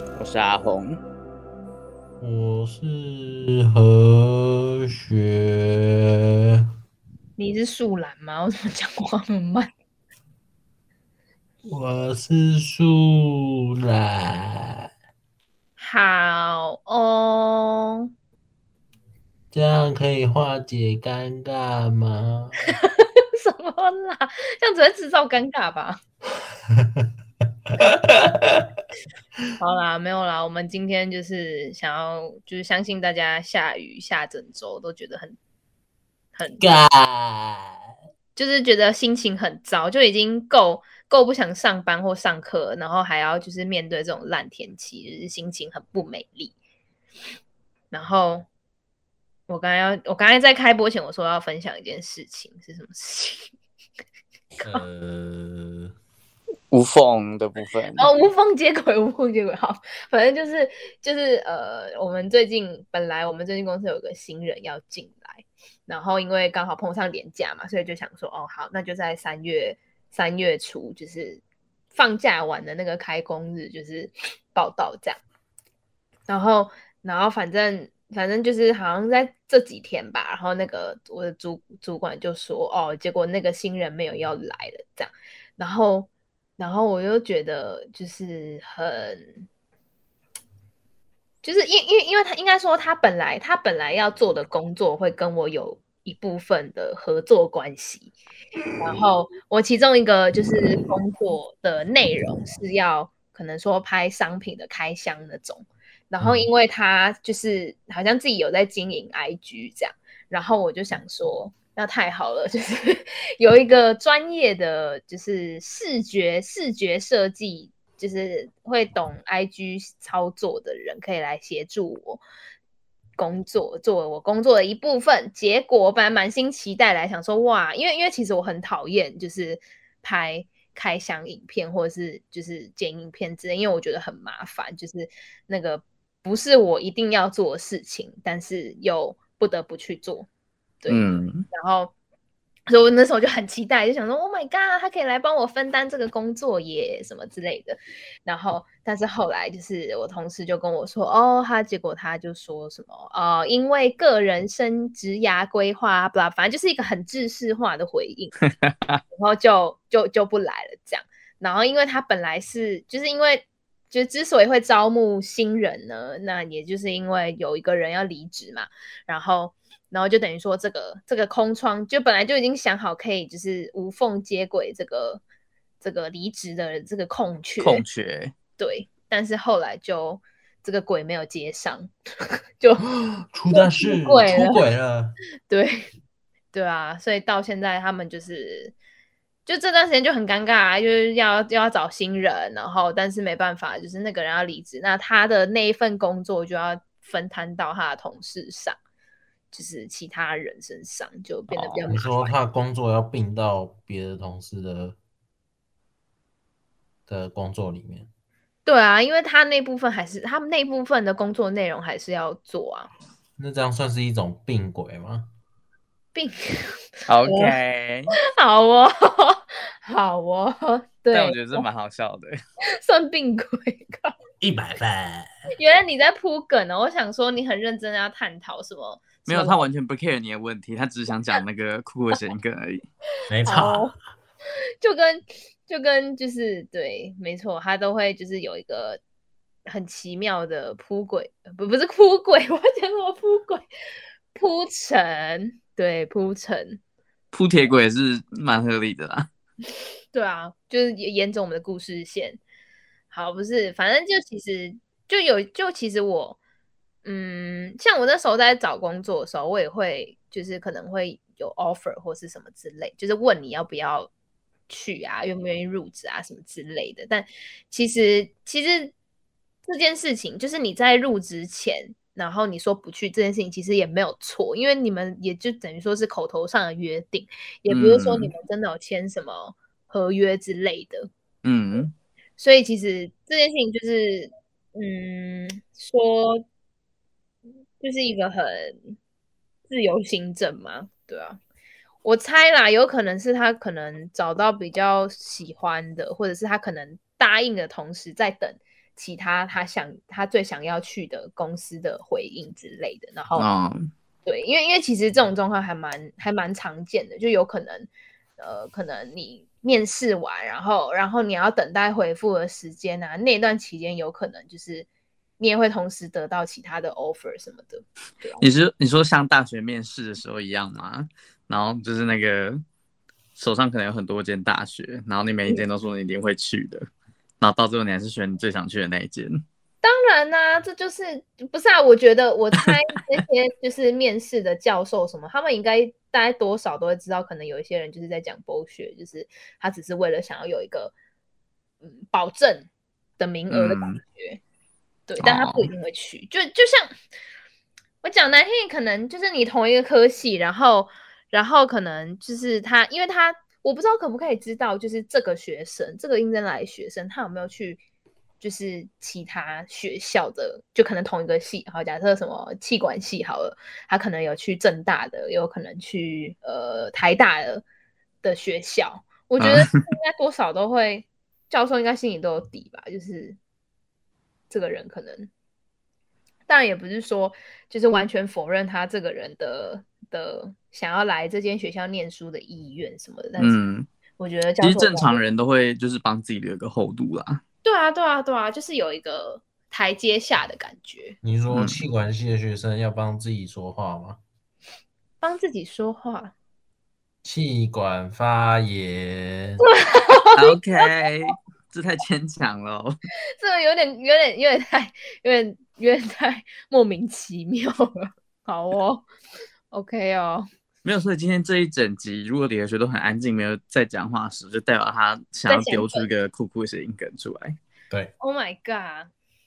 我是阿红。我是何学，你是树懒吗？我怎么讲话那么慢？我是树懒，好哦，这样可以化解尴尬吗？ 什么啦？这样只会制造尴尬吧？好啦，没有啦，我们今天就是想要，就是相信大家下雨下整周都觉得很很尬，就是觉得心情很糟，就已经够够不想上班或上课，然后还要就是面对这种烂天气，就是心情很不美丽。然后我刚才要，我刚才在开播前我说要分享一件事情，是什么事情？呃，无缝的部分，哦，无缝接轨，无缝接轨，好，反正就是就是呃，我们最近本来我们最近公司有个新人要进来，然后因为刚好碰上年假嘛，所以就想说，哦，好，那就在三月三月初，就是放假完的那个开工日，就是 报道这样。然后，然后反正反正就是好像在这几天吧，然后那个我的主主管就说，哦，结果那个新人没有要来了这样，然后然后我又觉得就是很。就是因因为因为他应该说他本来他本来要做的工作会跟我有一部分的合作关系，然后我其中一个就是工作的内容是要可能说拍商品的开箱那种，然后因为他就是好像自己有在经营 IG 这样，然后我就想说。那太好了， 就是有一个专业的，就是视觉视觉设计，就是会懂 IG 操作的人，可以来协助我工作，作为我工作的一部分。结果我本来满心期待来想说，哇，因为因为其实我很讨厌就是拍开箱影片或者是就是剪影片之类，因为我觉得很麻烦，就是那个不是我一定要做的事情，但是又不得不去做。对，嗯，然后，所以我那时候就很期待，就想说，Oh my god，他可以来帮我分担这个工作耶，什么之类的。然后，但是后来就是我同事就跟我说，哦，他结果他就说什么，呃，因为个人生职涯规划，不啦，反正就是一个很制式化的回应，然后就就就不来了这样。然后，因为他本来是，就是因为。就之所以会招募新人呢，那也就是因为有一个人要离职嘛，然后然后就等于说这个这个空窗，就本来就已经想好可以就是无缝接轨这个这个离职的这个空缺，空 缺，对，但是后来就这个鬼没有接上， 就哦出大事，出轨了出轨了，对 对啊，所以到现在他们就是。就这段时间就很尴尬、啊，就是要要找新人，然后但是没办法，就是那个人要离职，那他的那一份工作就要分摊到他的同事上，就是其他人身上，就变得比较哦你麻说烦。他工作要并到别的同事的的工作里面，对啊，因为他那部分还是他们那部分的工作内容还是要做啊，那这样算是一种并轨吗？并 OK，好哦， 好哦， 对，但我觉得这蛮好笑 的。算病鬼。靠一百分。 原来你在铺梗哦，我想说你很认真地要探讨什么？没有，什他么完全不 care 你的问题，他只想讲那个酷酷的神梗 而已。没好错，哦 就跟就跟就是对，没错，他都会就是有一个很奇妙的铺轨，呃不不是铺轨， 我要讲什么铺轨？铺陈，对，铺陈，铺铁轨也是蛮合理的啦。对啊，就是也沿着我们的故事线。好，不是，反正就其实就有，就其实我，嗯，像我那时候在找工作的时候，我也会就是可能会有 offer 或是什么之类，就是问你要不要去啊，愿不愿意入职啊什么之类的。但其实其实这件事情，就是你在入职前。然后你说不去这件事情，其实也没有错，因为你们也就等于说是口头上的约定，也不是说你嗯们真的有签什么合约之类的。嗯，所以其实这件事情就是，嗯，说就是一个很自由行政嘛，对啊，我猜啦，有可能是他可能找到比较喜欢的，或者是他可能答应的同时在等其他他想他最想要去的公司的回应之类的。然后、哦，对，因为因为其实这种状况还蛮还蛮常见的，就有可能呃，可能你面试完，然后然后你要等待回复的时间啊，那段期间有可能就是你也会同时得到其他的 offer 什么的。你是你说像大学面试的时候一样吗？然后就是那个手上可能有很多间大学，然后你每一间都说你一定会去的，然后到最后你还是选你最想去的那一间。当然啦、这就是不是啊？我觉得我猜那些就是面试的教授什么，他们应该大家多少都会知道，可能有一些人就是在讲剥削，就是他只是为了想要有一个嗯保证的名额的感嗯觉，对，但他不一定会去。就就像我讲难听，可能就是你同一个科系，然后然后可能就是他，因为他我不知道可不可以知道，就是这个学生，这个应征来的学生，他有没有去就是其他学校的，就可能同一个系，好，假设什么气管系好了，他可能有去正大的，也有可能去呃台大的的学校，我觉啊得应该多少都会，教授应该心里都有底吧，就是这个人可能。当然也不是说就是完全否认他这个人的的想要来这间学校念书的意愿什么的，但是嗯，我觉得教其实授正应该常人都会就是帮自己留一个厚度 啦。对啊对啊对啊，就是有一个台阶下的感觉，你说嗯气管系的学生要帮自己说话吗？帮自己说话。 气管发 炎， OK，这太牵强了哦。这个有点、有点、有点太、有点、有点太莫名其妙了。 好哦，OK 哦，没有，所以今天这一整集，如果李和学都很安静，没有在讲话时，就代表他想要在讲丢出一个酷酷的谐音梗出来。对， Oh my god，